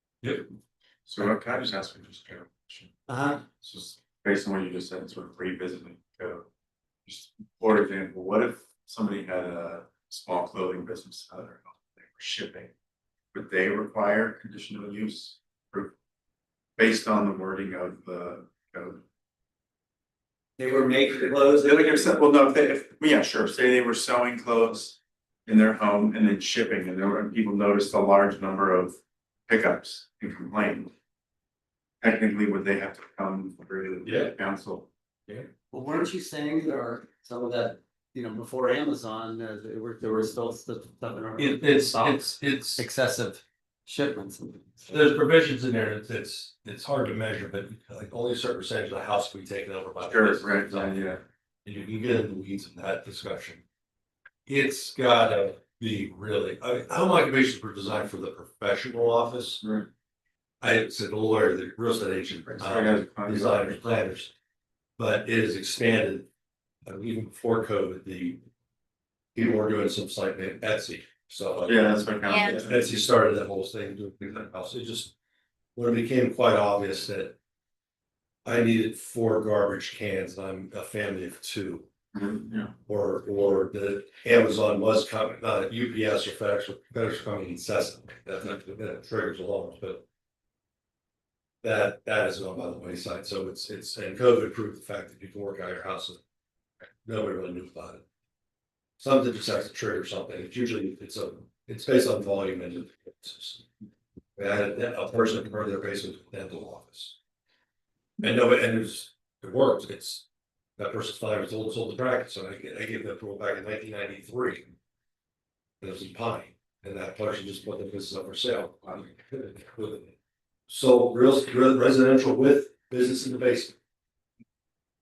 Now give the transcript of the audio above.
So uh, can I just ask you just a general question? Uh-huh. It's just based on what you just said, sort of revisiting code. Just for example, what if somebody had a small clothing business out there, they were shipping? Would they require conditional use proof based on the wording of the code? They were making clothes. They're like, if so- well, no, if they, if, yeah, sure, say they were sewing clothes in their home and then shipping, and there were, people noticed a large number of pickups and complained. Technically, would they have to come through Yeah. the council? Well, weren't you saying there are some of that, you know, before Amazon, uh, there were, there were still stuff. stuff in our- It, it's, it's, it's, Excessive shipments. and things. there's provisions in there, it's, it's, it's hard to measure, but like only a certain percentage of the house can be taken over by. the Sure, business. right, yeah, And you can get in the weeds in that discussion. It's gotta be really, I, mean, home occupations were designed for the professional office. right. I said the lawyer, the real estate agent, Right, so I um, gotta- I gotta- designers, planners. But it is expanded, uh, even before COVID, the. People were doing some site named Etsy, so. like, Yeah, that's what Yeah. kind of. Etsy started that whole thing, doing things like house, it just, when it became quite obvious that. I needed four garbage cans, and I'm a family of two Mhm, Yeah. or or the Amazon was coming, uh, UPS or FedEx, or FedEx coming incessantly, that that triggers alarms, but. That that is gone by the wayside, so it's it's, and COVID proved the fact that you can work out of your house. and Nobody really knew about it. Something just has to trigger something, it's usually, it's a, it's based on volume and. it's- I had a a person convert their basement to a dental office. And nobody, and it was, it worked, it's that person's five years old, sold the practice, so I gave, I gave that rule back in nineteen ninety-three. It was in Pine, and that person just put the business up for sale. I mean, So real, re- residential with business in the basement.